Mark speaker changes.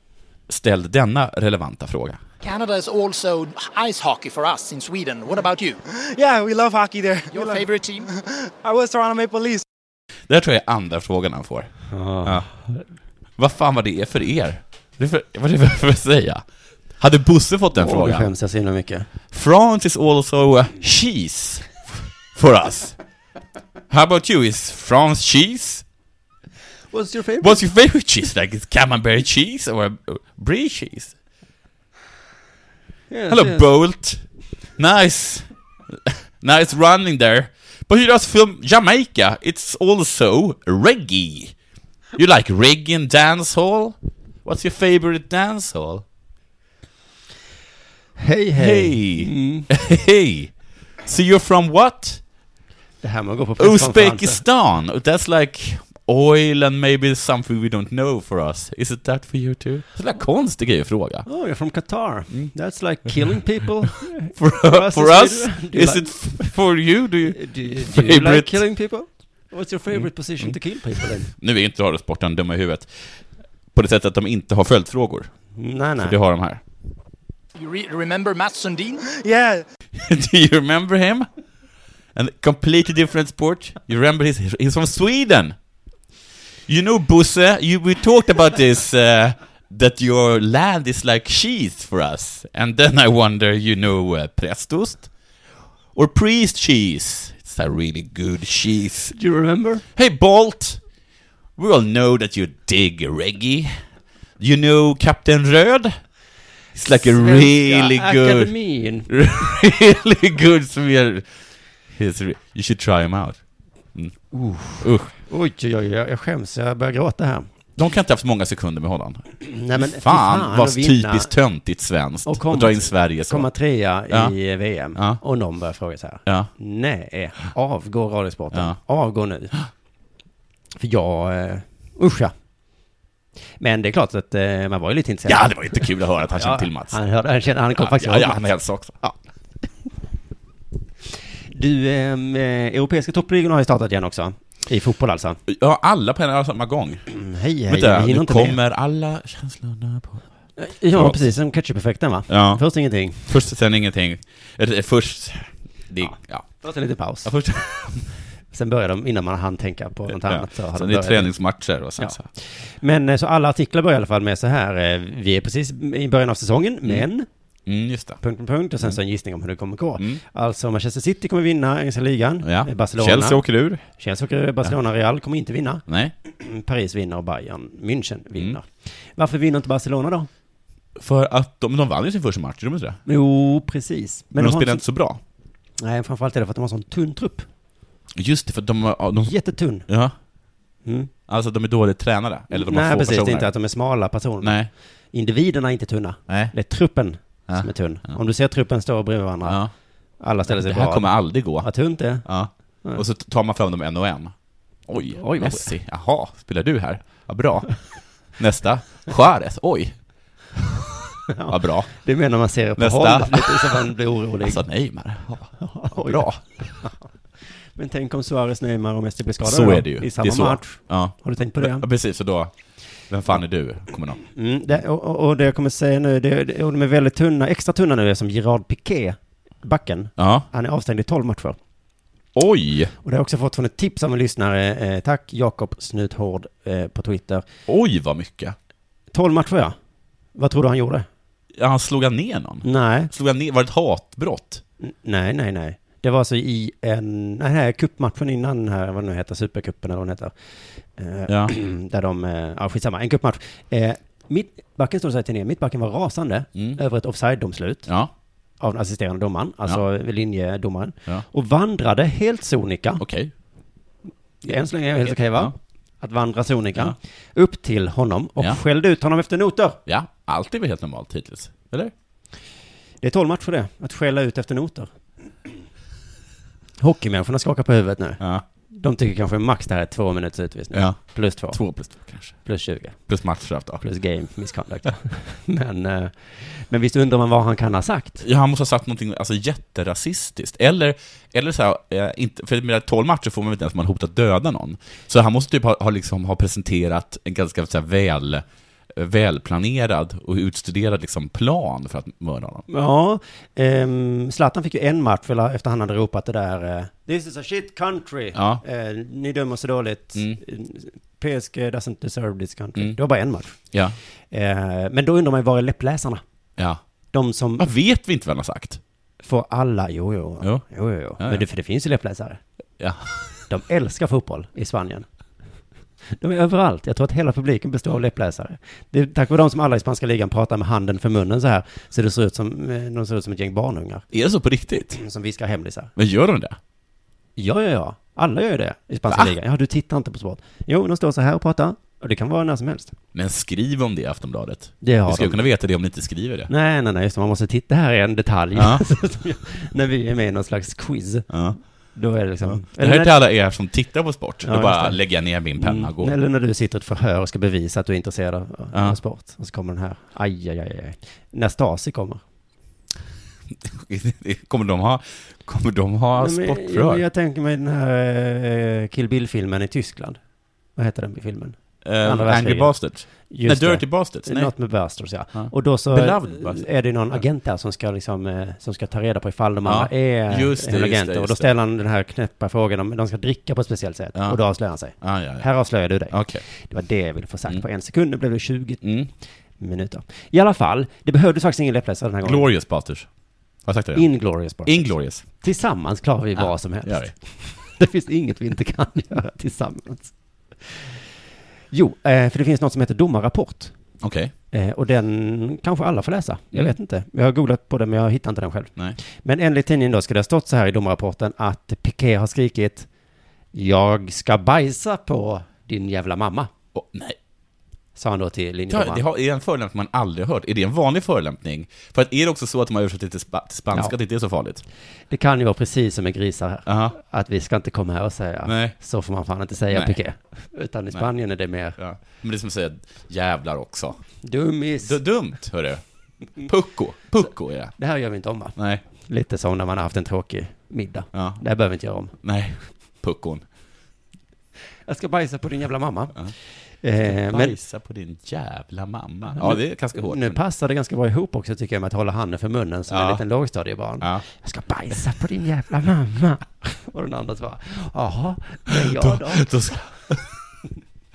Speaker 1: ställd denna relevanta fråga.
Speaker 2: Canada is also ice hockey for us in Sweden. What about you?
Speaker 3: Yeah, we love hockey there.
Speaker 2: Your favorite team?
Speaker 3: I was Toronto Maple Leafs.
Speaker 1: Det här tror jag är andra frågan han får. Ja. Vad fan var det för er? Det är för, vad är det för att säga? Hade Bosse fått den
Speaker 4: Åh, nu
Speaker 1: frågan?
Speaker 4: skäms jag så himla mycket.
Speaker 1: France is also uh, cheese for us. How about you? Is France cheese?
Speaker 4: What's your favorite?
Speaker 1: What's your favorite cheese? Like is camembert cheese or uh, brie cheese? Hello, Bolt. Nice, nice running there. But you just from Jamaica. It's also reggae. You like reggae and dancehall? What's your favorite dancehall?
Speaker 4: Hej, hej.
Speaker 1: Hey, Mm. hey. So you're from what?
Speaker 4: Det här med att gå på presskonferenser.
Speaker 1: Uzbekistan. That's like oil and maybe something we don't know for us. Is it that for you too? Sådär konstig grej att fråga.
Speaker 4: Oh, you're from Qatar. That's like killing people.
Speaker 1: For,
Speaker 4: us
Speaker 1: for us?
Speaker 4: is really- do you
Speaker 1: Is
Speaker 4: like-
Speaker 1: it f- for you? Do you?
Speaker 4: do, do you
Speaker 1: Favorite.
Speaker 4: like killing people? What's your favorite position to kill people in?
Speaker 1: Nu är inte Radiosporten dumma i huvudet. På det sättet att de inte har följdfrågor.
Speaker 4: Nej, nej.
Speaker 1: För det har de här.
Speaker 2: You re- remember Mats Sundin?
Speaker 3: Yeah,
Speaker 1: Do you remember him? And completely different sport. You remember his, he's from Sweden. You know Bosse, you, we talked about this uh, that your land is like cheese for us. And then I wonder, you know uh, prästost or priest cheese? It's a really good cheese.
Speaker 4: Do you remember?
Speaker 1: Hey Bolt, we all know that you dig reggae. You know Captain Röd? It's like a really good
Speaker 4: Akademin.
Speaker 1: really good smear. His re- you should try him out. Mm. Usch.
Speaker 4: Oj, oj, oj, jag jag skäms. Jag börjar gråta här.
Speaker 1: De kan inte ha haft många sekunder med honom.
Speaker 4: Nej, men fy
Speaker 1: Fan, vad
Speaker 4: att vinna.
Speaker 1: typiskt töntigt svenskt
Speaker 4: Och komma-
Speaker 1: att dra in Sverige så.
Speaker 4: komma trea
Speaker 1: Ja.
Speaker 4: i VM
Speaker 1: Ja.
Speaker 4: och någon börjar fråga så här.
Speaker 1: Ja.
Speaker 4: Nej, avgå Radiosporten.
Speaker 1: Ja.
Speaker 4: Avgå nu. För jag, eh, usch ja. Men det är klart att eh, man var ju lite intresserad.
Speaker 1: ja, det var ju inte kul att höra att han kände till Mats.
Speaker 4: Han, hörde, han, kände, han kom
Speaker 1: ja,
Speaker 4: faktiskt
Speaker 1: ja,
Speaker 4: ihåg
Speaker 1: ja,
Speaker 4: Mats.
Speaker 1: han hälsade också. Ja.
Speaker 4: Du, ehm, eh, europeiska toppligorna har ju startat igen också. I fotboll alltså.
Speaker 1: Ja, alla på en och samma gång.
Speaker 4: Mm, hej, hej,
Speaker 1: Mm. Vänta,
Speaker 4: vi hinner
Speaker 1: nu
Speaker 4: inte med.
Speaker 1: kommer alla känslorna på...
Speaker 4: Ja,
Speaker 1: Förlåt.
Speaker 4: precis. Som ketchup-effekten va?
Speaker 1: Ja.
Speaker 4: Först ingenting.
Speaker 1: Först, sen ingenting. Eh, Först... Det, ja. Ja.
Speaker 4: Först en liten paus.
Speaker 1: först,
Speaker 4: Sen börjar de, innan man hann tänka på något annat. Så har
Speaker 1: Sen det
Speaker 4: de
Speaker 1: är
Speaker 4: börjat.
Speaker 1: träningsmatcher och sen
Speaker 4: Ja.
Speaker 1: så.
Speaker 4: Men eh, så alla artiklar börjar i alla fall med så här. eh, Vi är precis i början av säsongen, men...
Speaker 1: Mm, just det.
Speaker 4: Punkt, punkt, punkt. Och sen så en gissning om hur det kommer gå.
Speaker 1: Mm.
Speaker 4: Alltså Manchester City kommer vinna engelska ligan.
Speaker 1: Ja.
Speaker 4: Eh, Barcelona.
Speaker 1: Chelsea åker ur.
Speaker 4: Chelsea åker- Barcelona, Real kommer inte vinna. Mm,
Speaker 1: Nej.
Speaker 4: Paris vinner och Bayern München
Speaker 1: Mm.
Speaker 4: vinner. Varför vinner inte Barcelona då?
Speaker 1: För att de, de vann ju sin första match, gjorde de inte det?
Speaker 4: Jo, precis.
Speaker 1: Men de
Speaker 4: har
Speaker 1: spelar
Speaker 4: en
Speaker 1: inte
Speaker 4: sån,
Speaker 1: så bra.
Speaker 4: Nej, framförallt är det för att de har sån tunn trupp.
Speaker 1: Just det, för att de, ja, de,
Speaker 4: Jättetunn.
Speaker 1: ja,
Speaker 4: Mm.
Speaker 1: alltså de är dåligt tränade. Eller de har
Speaker 4: Nej,
Speaker 1: få
Speaker 4: precis. Det är
Speaker 1: personer.
Speaker 4: inte att de är smala personer.
Speaker 1: Nej,
Speaker 4: Individerna är inte tunna.
Speaker 1: nej.
Speaker 4: Det är truppen
Speaker 1: Ja.
Speaker 4: som är tunn.
Speaker 1: Ja.
Speaker 4: Om du ser truppen stå bredvid varandra,
Speaker 1: Ja.
Speaker 4: alla ställer sig
Speaker 1: Det här
Speaker 4: bra.
Speaker 1: kommer aldrig gå.
Speaker 4: Vad tunt det är.
Speaker 1: Ja.
Speaker 4: Nej.
Speaker 1: Och så tar man fram dem en och en. Oj,
Speaker 4: Oj, vad-
Speaker 1: Messi. Jaha, spelar du här? Ja, bra. Nästa. Suarez. Oj. Ja, bra.
Speaker 4: Det menar man ser på
Speaker 1: Nästa.
Speaker 4: håll, lite så man blir orolig.
Speaker 1: Alltså Neymar. Ja,
Speaker 4: Oj.
Speaker 1: bra.
Speaker 4: Men tänk om Suarez, Neymar och Messi blir skadade
Speaker 1: Så
Speaker 4: då,
Speaker 1: är det ju.
Speaker 4: i
Speaker 1: Det
Speaker 4: samma
Speaker 1: är så.
Speaker 4: match.
Speaker 1: Ja.
Speaker 4: Har du tänkt på det?
Speaker 1: Ja, precis. Och då, vem fan är du? Kommer någon.
Speaker 4: Mm, det och, och- och det jag kommer säga nu, det, det, och de är väldigt tunna, extra tunna nu, är som Gerard Piqué, backen.
Speaker 1: Ja.
Speaker 4: Han är avstängd i 12 matcher.
Speaker 1: Oj!
Speaker 4: Och det har jag också fått från ett tips av en lyssnare. Eh, tack, Jakob Snuthård eh, på Twitter.
Speaker 1: Oj, vad mycket.
Speaker 4: 12 matcher, ja. Vad tror du han gjorde?
Speaker 1: Ja, han slog han ner någon?
Speaker 4: Nej,
Speaker 1: Slog han ner? Var det ett hatbrott?
Speaker 4: N- nej, nej, nej. Det var alltså i en, nej, nej, cupmatchen innan den här, vad den nu heter, supercupen eller vad den heter. Eh,
Speaker 1: Ja.
Speaker 4: Där de, eh, ja skitsamma, en cupmatch. Eh, mittbacken stod och sa till ner, mittbacken var rasande
Speaker 1: Mm.
Speaker 4: över ett offside-domslut
Speaker 1: Ja,
Speaker 4: av den assisterande domaren, alltså linjedomaren.
Speaker 1: Ja.
Speaker 4: Och vandrade helt sonika,
Speaker 1: okej.
Speaker 4: än så länge är det helt okej va?
Speaker 1: Ja.
Speaker 4: Att vandra sonika,
Speaker 1: Ja.
Speaker 4: upp till honom och
Speaker 1: Ja.
Speaker 4: skällde ut honom efter noter.
Speaker 1: Ja, allt är väl helt normalt hittills? Eller?
Speaker 4: Det är tolv för det, att skälla ut efter noter. Hockeymänniskorna skakar på huvudet nu.
Speaker 1: Ja.
Speaker 4: De tycker kanske max det här är två minuters utvisning.
Speaker 1: Ja.
Speaker 4: Plus två,
Speaker 1: Två plus två kanske.
Speaker 4: plus 20,
Speaker 1: Plus matchstraff då.
Speaker 4: plus game misconduct. men, eh, men visst undrar man vad han kan ha sagt?
Speaker 1: Ja, han måste ha sagt någonting alltså, jätterasistiskt. Eller, eller så här, eh, inte, för med 12 matcher får man väl inte ens man hotat döda någon. Så han måste typ ha, ha, liksom, ha presenterat en ganska så här, väl, eh, välplanerad och utstuderad liksom, plan för att mörda honom.
Speaker 4: Ja, ehm, Zlatan fick ju en match för- efter han hade ropat det där eh, This is a shit country.
Speaker 1: Ja.
Speaker 4: Eh, ni dömer så dåligt. Eh,
Speaker 1: Mm.
Speaker 4: PSG doesn't deserve this country.
Speaker 1: Mm.
Speaker 4: Det var bara en match.
Speaker 1: Ja.
Speaker 4: Eh, men då undrar man ju, var är läppläsarna?
Speaker 1: ja.
Speaker 4: De som
Speaker 1: Vad vet vi inte vad han har sagt?
Speaker 4: får alla, jo jo,
Speaker 1: Jo.
Speaker 4: jo jo. jo.
Speaker 1: ja.
Speaker 4: Men det, för det finns ju läppläsare.
Speaker 1: Ja.
Speaker 4: De älskar fotboll i Spanien. De är överallt. Jag tror att hela publiken består av läppläsare. Det är tack vare dem som alla i spanska ligan pratar med handen för munnen så här. Så det ser ut som, eh, de ser ut som ett gäng barnungar
Speaker 1: Är det så på riktigt?
Speaker 4: som viskar hemlisar.
Speaker 1: Men gör de det?
Speaker 4: Ja, ja, ja. Alla gör ju det i spanska
Speaker 1: Va?
Speaker 4: ligan. Ja, du tittar inte på sport. Jo, de står så här och pratar. Och det kan vara när som helst.
Speaker 1: Men skriv om det i Aftonbladet.
Speaker 4: Det har
Speaker 1: Vi ska
Speaker 4: de.
Speaker 1: ju kunna veta det om ni inte skriver det.
Speaker 4: Nej, nej, nej, just det. Man måste titta. Det här är en detalj.
Speaker 1: Ja.
Speaker 4: Som jag- när vi är med i någon slags quiz.
Speaker 1: Ja.
Speaker 4: Då är det liksom...
Speaker 1: Det här är till alla er som tittar på sport.
Speaker 4: Ja,
Speaker 1: Då bara
Speaker 4: just det.
Speaker 1: lägger jag ner min penna och
Speaker 4: Mm.
Speaker 1: går.
Speaker 4: Eller när du sitter i ett förhör och ska bevisa att du är intresserad av,
Speaker 1: Ja.
Speaker 4: av sport. Och så kommer den här, aj, aj, aj, aj. När Stasi kommer.
Speaker 1: Kommer de ha, kommer de ha
Speaker 4: Nej, men-
Speaker 1: sportförhör?
Speaker 4: jag, jag tänker mig den här eh, Kill Bill-filmen i Tyskland. Vad heter den filmen?
Speaker 1: Eh,
Speaker 4: Andra
Speaker 1: Angry
Speaker 4: världskriget.
Speaker 1: Bastards? Nej,
Speaker 4: det.
Speaker 1: Dirty Bastards? Nej.
Speaker 4: Något med Bastards, ja.
Speaker 1: Ja.
Speaker 4: Och då så
Speaker 1: Beloved Bastards.
Speaker 4: är det någon agent där som ska, liksom, eh, som ska ta reda på ifall de
Speaker 1: Ja.
Speaker 4: andra är
Speaker 1: Just det,
Speaker 4: en
Speaker 1: just
Speaker 4: agent.
Speaker 1: det,
Speaker 4: och
Speaker 1: just
Speaker 4: då
Speaker 1: det.
Speaker 4: ställer han den här knäppa frågan om de ska dricka på ett speciellt sätt.
Speaker 1: Ja.
Speaker 4: Och då avslöjar han sig.
Speaker 1: Ah, ja, ja.
Speaker 4: Här avslöjar du dig.
Speaker 1: Okej.
Speaker 4: Det var det jag ville få sagt.
Speaker 1: Mm.
Speaker 4: På en sekund nu blev det 20
Speaker 1: Mm.
Speaker 4: minuter. I alla fall, det behövdes faktiskt ingen läppläsare den här gången.
Speaker 1: Glorious Bastards. Har jag sagt det? redan?
Speaker 4: Inglorious bara.
Speaker 1: Inglorious.
Speaker 4: Tillsammans klarar vi
Speaker 1: Ja,
Speaker 4: vad som helst.
Speaker 1: gör vi.
Speaker 4: Det finns inget vi inte kan göra tillsammans. Jo, eh, för det finns något som heter domarrapport.
Speaker 1: Okej.
Speaker 4: Eh, Och den kanske alla får läsa. Jag
Speaker 1: Mm.
Speaker 4: vet inte. Jag har googlat på den men jag hittar inte den själv.
Speaker 1: Nej.
Speaker 4: Men enligt tidningen då ska det ha stått så här i domarrapporten att Piqué har skrikit Jag ska bajsa på din jävla mamma.
Speaker 1: Åh, nej.
Speaker 4: Sa han då till
Speaker 1: Det, har, det
Speaker 4: linjedomaren.
Speaker 1: har, är en förolämpning man aldrig har hört. Är det en vanlig förolämpning? För att är det också så att de har översatt det till, spa, till spanska,
Speaker 4: Ja.
Speaker 1: att det inte är så farligt?
Speaker 4: Det kan ju vara precis som med grisar här.
Speaker 1: Aha.
Speaker 4: Att vi ska inte komma här och säga
Speaker 1: Nej.
Speaker 4: Så får man fan inte säga
Speaker 1: Nej.
Speaker 4: Piqué. Utan i Spanien är det mer
Speaker 1: Ja. Men det är som att säga jävlar också.
Speaker 4: dummis.
Speaker 1: D dumt, hörru. Pucko. Pucko är det.
Speaker 4: Det här gör vi inte om va?
Speaker 1: Nej.
Speaker 4: Lite som när man har haft en tråkig middag.
Speaker 1: Ja.
Speaker 4: Det här behöver inte jag om.
Speaker 1: Nej, puckon.
Speaker 4: Jag ska bajsa på din jävla mamma.
Speaker 1: Ja.
Speaker 4: Eh, men
Speaker 1: Bajsa på din jävla mamma. Ja, det är ganska hårt.
Speaker 4: nu
Speaker 1: men-
Speaker 4: passar det ganska bra ihop också tycker jag med att hålla handen för munnen som
Speaker 1: Ja.
Speaker 4: en liten lågstadiebarn.
Speaker 1: Ja.
Speaker 4: Jag ska bajsa på din jävla mamma. Och den andra svarar, jaha, men jag då?
Speaker 1: Då ska-